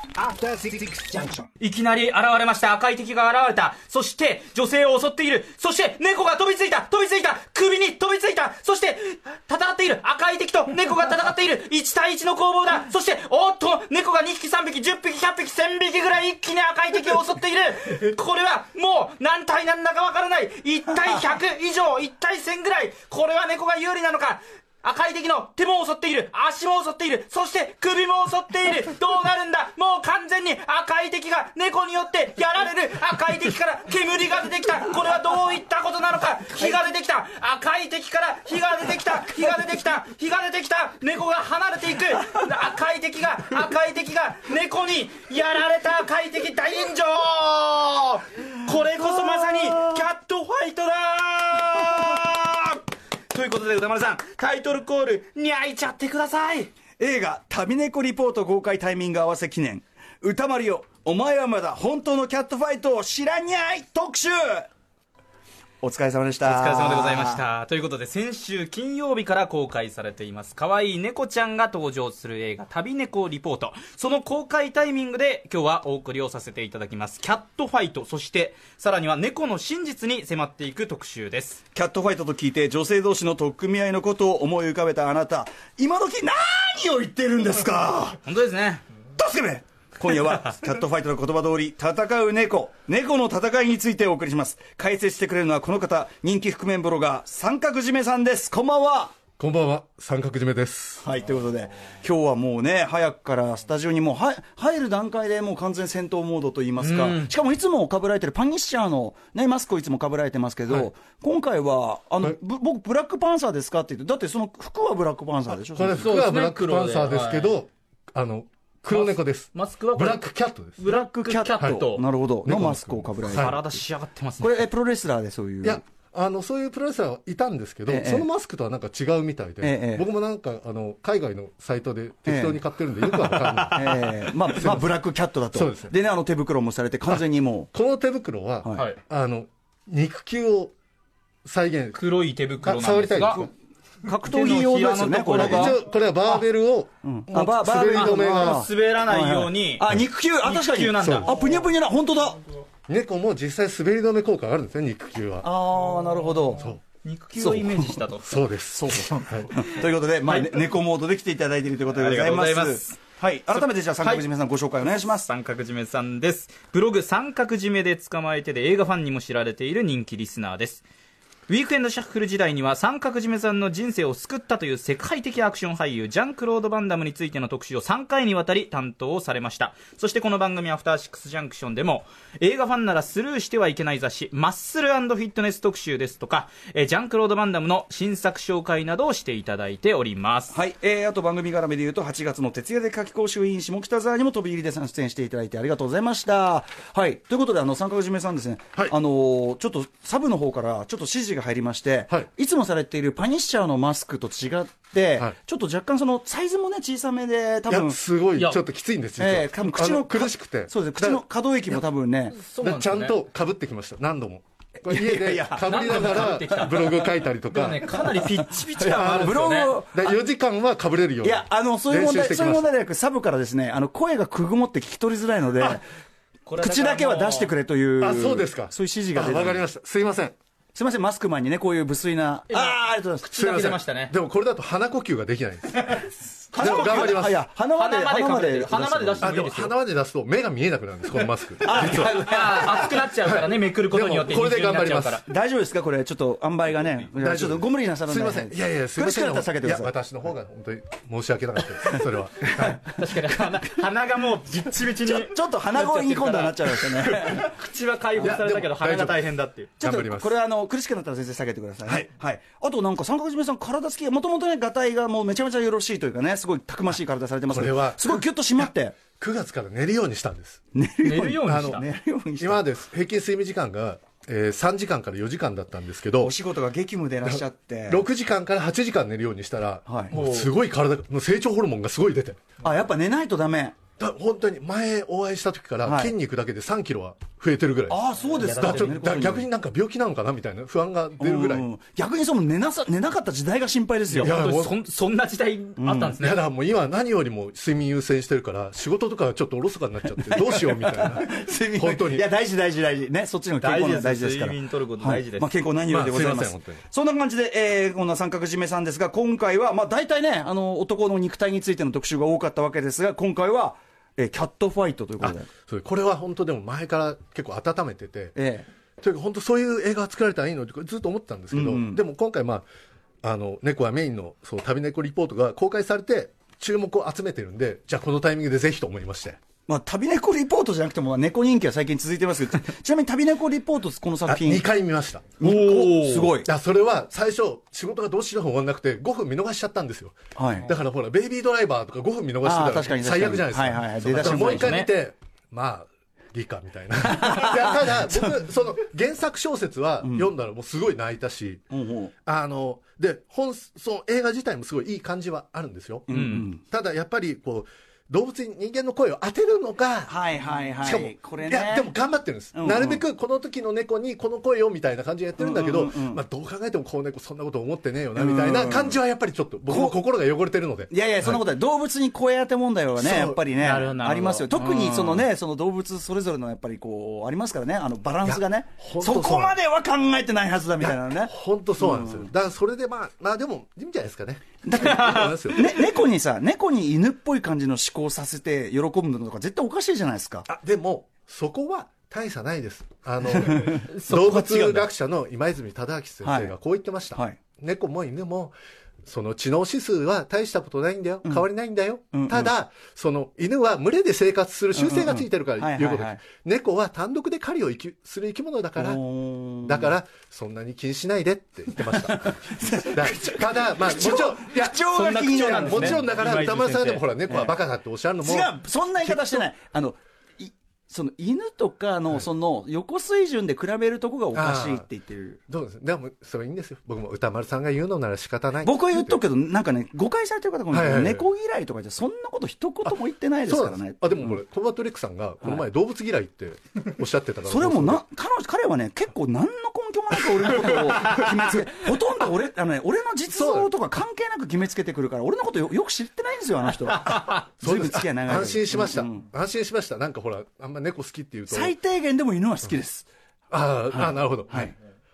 After Six Junction. いきなり現れました。赤い敵が現れた。そして、女性を襲っている。そして、猫が飛びついた飛びついた首に飛びついたそして、戦っている赤い敵と猫が戦っている !1 対1の攻防だそして、おっと猫が2匹、3匹、10匹、100匹、1000匹ぐらい一気に赤い敵を襲っているこれは、もう、何対何だかわからない !1 対100以上 !1 対1000ぐらいこれは猫が有利なのか赤い敵の手も襲っている足も襲っているそして首も襲っているどうなるんだもう完全に赤い敵が猫によってやられる赤い敵から煙が出てきたこれはどういったことなのか火が出てきた赤い敵から火が出てきた火が出てきた火が出てきた猫が離れていく赤い敵が赤い敵が猫にやられた赤い敵大炎上これこそまさにキャットファイトだということで歌丸さんタイトルコールにゃいちゃってください映画「旅猫リポート」公開タイミング合わせ記念歌丸よお前はまだ本当のキャットファイトを知らにゃい特集お疲れ様でしたお疲れ様でございましたということで先週金曜日から公開されています可愛い猫ちゃんが登場する映画「旅猫リポート」その公開タイミングで今日はお送りをさせていただきますキャットファイトそしてさらには猫の真実に迫っていく特集ですキャットファイトと聞いて女性同士の取っ組み合いのことを思い浮かべたあなた今時何を言ってるんですか本当ですね助けめ今夜 はキャットファイトの言葉通り戦う猫猫の戦いについてお送りします解説してくれるのはこの方人気覆面ブロガー三角締めさんですこんばんはこんばんは、三角締めです。はい、ということで、今日はもうね、早くからスタジオにもうは入る段階でもう完全戦闘モードといいますか、しかもいつもかぶられてるパニッシャーの、ね、マスクをいつもかぶられてますけど、今回はあの、はいぶ僕、ブラックパンサーですかって言って、だってその服はブラックパンサーでしょ、これ、服はブラックパンサーですけど、あの、黒猫です。マスクはこブれラックキャットです。いブラックキャット、なるほど、の猫のマスクをかぶられてる、は体仕上がってますねこれえ、プロレスラーでそういう。や、あの、そういうプロレスラーはいたんですけど、ええそのマスクとはなんか違うみたいで、ええ僕もなんか、あの、海外のサイトで適当に買ってるんで、よくわかんない。えーまあ、まあ、ブラックキャットだと。そうですねね、あの手袋もされて、完全にもこの手袋は、はいはいあの、肉球を再現。黒い手袋あなん触でりすたいがですかう、格闘技用ですよね、手のひらのところが一応、これはバーベルを、んもうあバーバー滑ベりル止めあがあ、滑らないように、あ、肉球、あ、確か肉に。球なんだあ、ぷにゃぷにゃな、本当だ。猫も実際滑り止め効果があるんですね、肉球は。ああ、なるほど。そう。肉球をイメージしたとそうです。そうはい。ということで、まあ、ね猫モードで来ていただいているということでございまあす。りがとうございますはい、改めてじゃあ、三角締めさん、ご紹介お願いします。三角締めさんですブログ「三角締めで捕まえて」で映画ファンにも知られている人気リスナーですウィークエンドシャッフル時代には三角締めさんの人生を救ったという世界的アクション俳優ジャン・クロード・バンダムについての特集を3回にわたり担当をされましたそしてこの番組「アフターシックス・ジャンクション」でも映画ファンならスルーしてはいけない雑誌「マッスルフィットネス特集」ですとか、えージャン・クロード・バンダムの新作紹介などをしていただいておりますはい、えー、あと番組絡みで言うと、8月の徹夜で夏期講習委員、下北沢にも飛び入りで参出演していただいてありがとうございました。はい、ということで、あの、三角締めさんですね、はいあのーちょっとサブの方からちょっと指示が入りまして、はいい、つもされているパニッシャーのマスクと違って、はいちょっと若干そのサイズもね、小さめで、多いや分、すごいいちょやっときついんですよ、えー、多分口あの、苦しくてそうですね、口の可動域も多分ね、そうだなんですちゃよんねとかぶってきました何度もこれ家いやいでやかぶりな何度も被がってきたらブログ書いたりとでもか、ねかなりピッチピチい感もあやるんブですロよねグだ4時間はかぶれるよういにや、あの、そういう問練題習し、てきそうまいうした問題ではなく、サブからですね、あの、声がくぐもって聞き取りづらいので、これは口だけは出してくれという、あそうですかそういう指示があ出てわかりましたすいませんすみません、マスクマンにね、こういう無粋な、あやあー、ありがとうございます。口すいだまけせ出んましたねでもこれだと鼻呼吸ができないんです 鼻でも頑張りますあいや、鼻まで、鼻まで鼻鼻まで出してあもいいででもすよ鼻まで出すと目が見えなくなるんです このマスク実はあー熱くなっちゃうからね、めくることによって。でもこれで頑張ります二重になっちゃうか大丈夫ですかこれ、ちょっと、塩梅がね。大ち丈ょっ夫とご無理なさらなすいいようまにせんいやいやすい苦ましせくんなったら避けてくだいやさい。私の方が本当に申し訳なかったです それはら。確かに鼻、鼻がもうびっちびちに。ちょちょっと鼻声に今度はなっちゃいましたね。口は解放されたけど、いやで鼻もが大変だっていう。 ちょっ頑張りまとすこれはあの苦しくなったら先生下げてください、ね。はい。あとなんか三角締めさん体つきがもともとねガタイがもうめちゃめちゃよろしいというかねすごいたくましい体されてますけどこれはすごいギュッと締まって9月から寝るようにしたんです寝寝るようにした。あね寝るようにして今まで平均睡眠時間が、えー3時間から4時間だったんですけどお仕事が激務でいらっしゃって6時間から8時間寝るようにしたら、はいもうすごい体がもう成長ホルモンがすごい出てあやっぱ寝ないとダメだ本当に前お会いした時かはらい筋肉だけで3キロは増えてるぐらいですああ、そうですだからか。ちょっとだ逆になんか病気なのかなみたいな不安が出るぐらい、うん逆にその寝なさ寝なかった時代が心配ですよ。 いや本当もにうそんそんな時代あったんですいやねだ。からもう今、何よりも睡眠優先してるから、仕事とかちょっとおろそかになっちゃって、どうしようみた いな、本当にいや、大事、大事、大事。ね、そっちの健康の方が大大事事でですすから。睡眠取ること大事ですまあ、健康何よりでございま。ますあすいません本当にそんな感じで、えーこんな三角締めさんですが、今回は、まあ、大体ね、あの、男の肉体についての特集が多かったわけですが、今回は、えーキャットファイトということで。それこれは本当でも前から結構温めてて、えというか本当そういう映画が作られたらいいのってずっと思ってたんですけど、でも今回、まあ、あの猫はメインのそう旅猫リポートが公開されて注目を集めてるんでじゃあこのタイミングでぜひと思いましてまあ、旅猫リポートじゃなくても、まあ猫人気は最近続いてます けど、ちなみに旅猫リポート、この作あ品2。回見ましたおーすごいい。やそれは最初仕事がどうしようも終わらなくて5分見逃しちゃったんですよ、はいだからほらベイビードライバーとか5分見逃あーし確かてたにら確かに最悪じゃないですかはいはいはいそう出だしだからももそううです一ね回見て、まあ理科みたいな いや ただ僕その原作小説は読んだらもうすごい泣いたし、うんうんあので本その映画自体もすごいいい感じはあるんですよ、ただやっぱりこう動物に人間の声を当てるのが、はいはいはい。しかも、これね。いやでも頑張ってるんです、うんうんなるべくこの時の猫にこの声をみたいな感じでやってるんだけど、うんうんうんまあ、どう考えてもこの猫そんなこと思ってねえよなみたいな感じはやっぱりちょっと僕も心が汚れてるのでいやいや、そんなことない、動物に声当て問題はね、そうやっぱりね、なるほどなるほどありますよ、特にそのね、その動物それぞれのやっぱりこう、ありますからね、あのバランスがねいや、ほんとそそうこまでは考えてないはずだみたいなのね、本当そうなんですよ、だからそれでまあまあでもいいんじゃないですかねだっていいと思いますよね猫にさ、猫に犬っぽい感じの思考させて喜ぶのとか、絶対おかしいじゃないですか。あでもそこは大差ないですあ のそ動こは違う物んだ学者の今泉忠明先生がこう言ってました、はいはい猫も犬もその知能指数は大したことないんだよ、変わりないんだよ、うんうんただその犬は群れで生活する習性がついてるかうんうんうんらいうことではいす、はいはい猫は単独で狩りを生きする生き物だからおーだからそんなに気にしないでって言ってまし ただただまあもちろんいや口調が気になそるんな口調なんでもちろんだか今ら泉歌丸さん先で生もほら猫はバカだっておっしゃるのも、違う、そんな言い方してない。あのいその犬とかのその横水準で比べるとこがおかしいって言ってる。どうですでも、それいいんですよ。僕も歌丸さんが言うのなら仕方ない。僕は言っとくけど、なんかね、誤解されてる方かもしれないはいはいはい猫嫌いとかじゃ、そんなこと一言も言ってないですそうかならんねですよ。あ、でもこれ、コバトレックさんが、この前、動物嫌いっておっしゃってたから。それも放送な、彼女、彼はね、結構何の根拠もなく俺のことを決めつけ、ほとんど俺、あのね、俺の実像とか関係なく決めつけてくるから、俺のことよよく知ってないんですよ、あの人。でずいぶん付き合い長いかあら。安心しました、うん安心しました。なんかほら、あんま猫好きっていうと。最低限でも犬は好きです。あーあー、なるほど。はい。